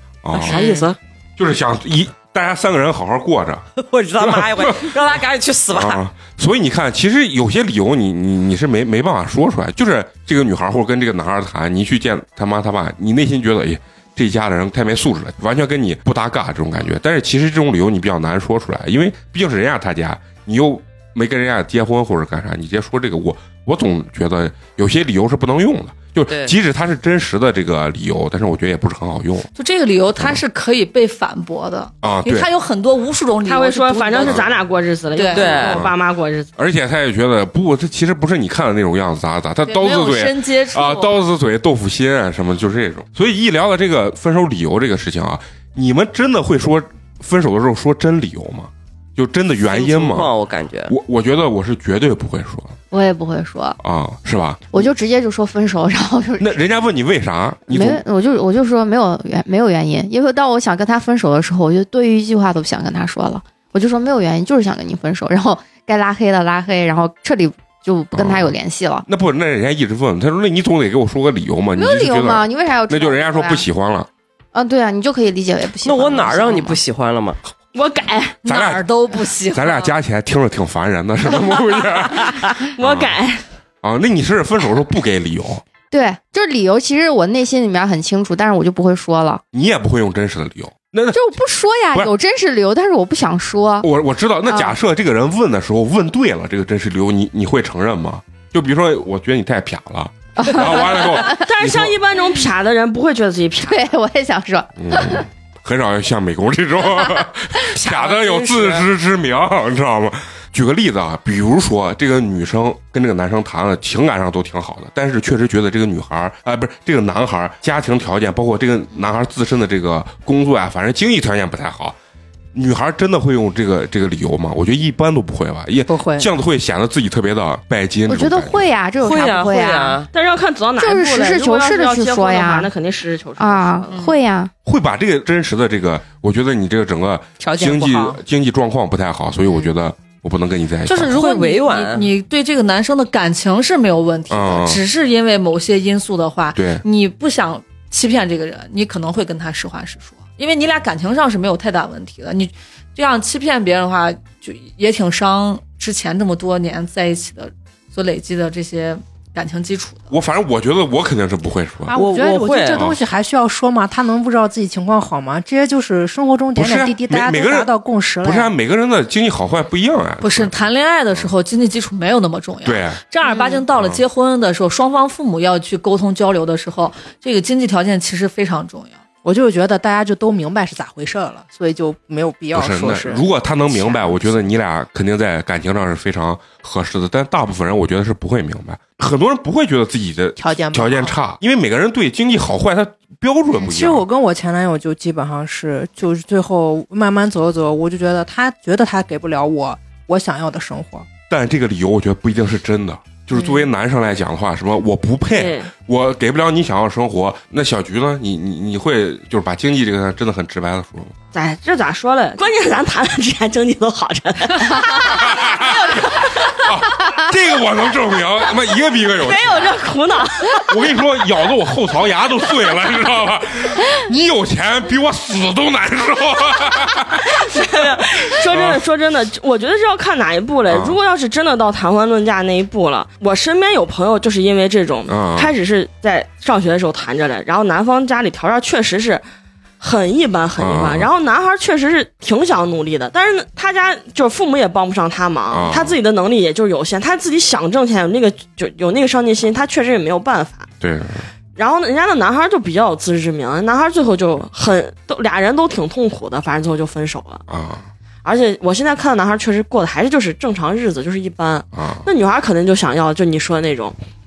啊，啥意思？ 就是想一大家三个人好好过着。我知道妈 呀，我让他赶紧去死吧。啊。所以你看，其实有些理由你你你是没没办法说出来，就是这个女孩或者跟这个男孩谈，你去见他妈他爸，你内心觉得，哎，这一家的人太没素质了，完全跟你不搭嘎这种感觉。但是其实这种理由你比较难说出来，因为毕竟是人家他家，你又没跟人家结婚或者干啥，你直接说这个，我我总觉得有些理由是不能用的。就对即使它是真实的这个理由，但是我觉得也不是很好用就这个理由，他是可以被反驳的，啊。因为对，他有很多无数种理由。他会说，反正是咱咱俩过日子了，对又不是跟我爸妈过日子。而且他也觉得不，这其实不是你看的那种样子，咋啊咋，他对刀没有子嘴深接触 啊，刀子嘴豆腐心啊，什么就是这种。所以一聊到这个分手理由这个事情啊，你们真的会说分手的时候说真理由吗？就真的原因情哎吗？况我感觉我我觉得我是绝对不会说我也不会说，啊，是吧？我就直接就说分手， 然后就那人家问你为啥，你总没，我就我就说没有原没有原因，因为当我想跟他分手的时候，我就多余一句话都不想跟他说了，我就说没有原因，就是想跟你分手，然后该拉黑的拉黑，然后彻底就不跟他有哦联系了。那不那人家一直问，他说那你总得给我说个理由嘛，你没有就理觉由得嘛？你为啥要知那道就人家说我呀不喜欢了，啊？对啊，你就可以理解为不喜那欢了。我哪儿让你吗不？喜欢了吗？我改，咱哪俩儿都不行。啊咱俩加起来听着挺烦人的，是怎么回事我改， 哦啊？那你是分手的时候不给理由，对，就是理由，其实我内心里面很清楚，但是我就不会说了，你也不会用真实的理由，那那就是我不说不呀，是有真实理由，但是我不想说。 我我知道，那啊假设这个人问的时候问对了，这个真实理由，你你会承认吗？就比如说，我觉得你太撇了， 然后完了之后，但是像一般这种撇的人，不会觉得自己撇。对，我也想说，嗯，很少像美工这 种撇的有自知之明，你知道吗？举个例子啊，比如说这个女生跟这个男生谈了，情感上都挺好的，但是确实觉得这个女孩儿啊、不是这个男孩儿，家庭条件包括这个男孩儿自身的这个工作呀、啊反正经济条件不太好。女孩儿真的会用这个这个理由吗？我觉得一般都不会吧，也不会这样子会显得自己特别的拜金。我这觉种得感会呀，这有会啥呀不会会呀，但是要看走到哪一步就了。是实事求如果要是地是要去结说婚的呀话那肯定实事求是啊，嗯会呀，会把这个真实的这个，我觉得你这个整个条经济经济状况不太好，所以我觉得我不能跟你在一起。就是如果会委你婉你你对这个男生的感情是没有问题嗯的，只是因为某些因素的话，对你不想欺骗这个人，你可能会跟他实话实说，因为你俩感情上是没有太大问题的。你这样欺骗别人的话，就也挺伤之前这么多年在一起的所累积的这些感情基础的。我反正我觉得我肯定是不会说，啊，我我觉得我觉得会这啊东西还需要说吗？他能不知道自己情况好吗？这些就是生活中点不是点啊滴滴，每大家每都个人达到共识了不呀。是啊，每个人的经济好坏不一样啊。不是谈恋爱的时候经济基础没有那么重要，对，正儿八经到了嗯结婚的时候，双方父母要去沟通交流的时候，这个经济条件其实非常重要。我就是觉得大家就都明白是咋回事儿了，所以就没有必要不是说那是。啊如果他能明白，我觉得你俩肯定在感情上是非常合适的。但大部分人我觉得是不会明白，很多人不会觉得自己的条件不条件嗯好差，因为每个人对经济好坏他标准不一样。其实我跟我前男友就基本上是，就是最后慢慢走着走着，我就觉得他觉得他给不了我我想要的生活，但这个理由我觉得不一定是真的。就是作为男生来讲的嗯话，什么我不配，对，我给不了你想要的生活。那小菊呢？你你你会就是把经济这个真的很直白的说 吗？哎，这咋说嘞？关键咱谈了之前经济都好着，这个我能证明，他妈一个比一个 有钱。没有这苦恼。 我跟你说，咬得我后槽牙都碎了，你知道 吧？你有钱比我死都难受。啊 说真的，说真的，我觉得这要看哪一步嘞啊。如果要是真的到谈婚论嫁那一步了，我身边有朋友就是因为这种啊，开始是在上学的时候谈着嘞，然后男方家里条件确实是。很一般，很一啊般。然后男孩确实是挺想努力的，但是呢他家就是父母也帮不上他忙，啊他自己的能力也就是有限，他自己想挣钱有那个就有那个上进心，他确实也没有办法。对，然后呢，人家的男孩就比较有自知之明，男孩最后就很都俩人都挺痛苦的，反正最后就分手了。啊而且我现在看到男孩确实过得还是就是正常日子，就是一般。啊那女孩可能就想要就你说的那种，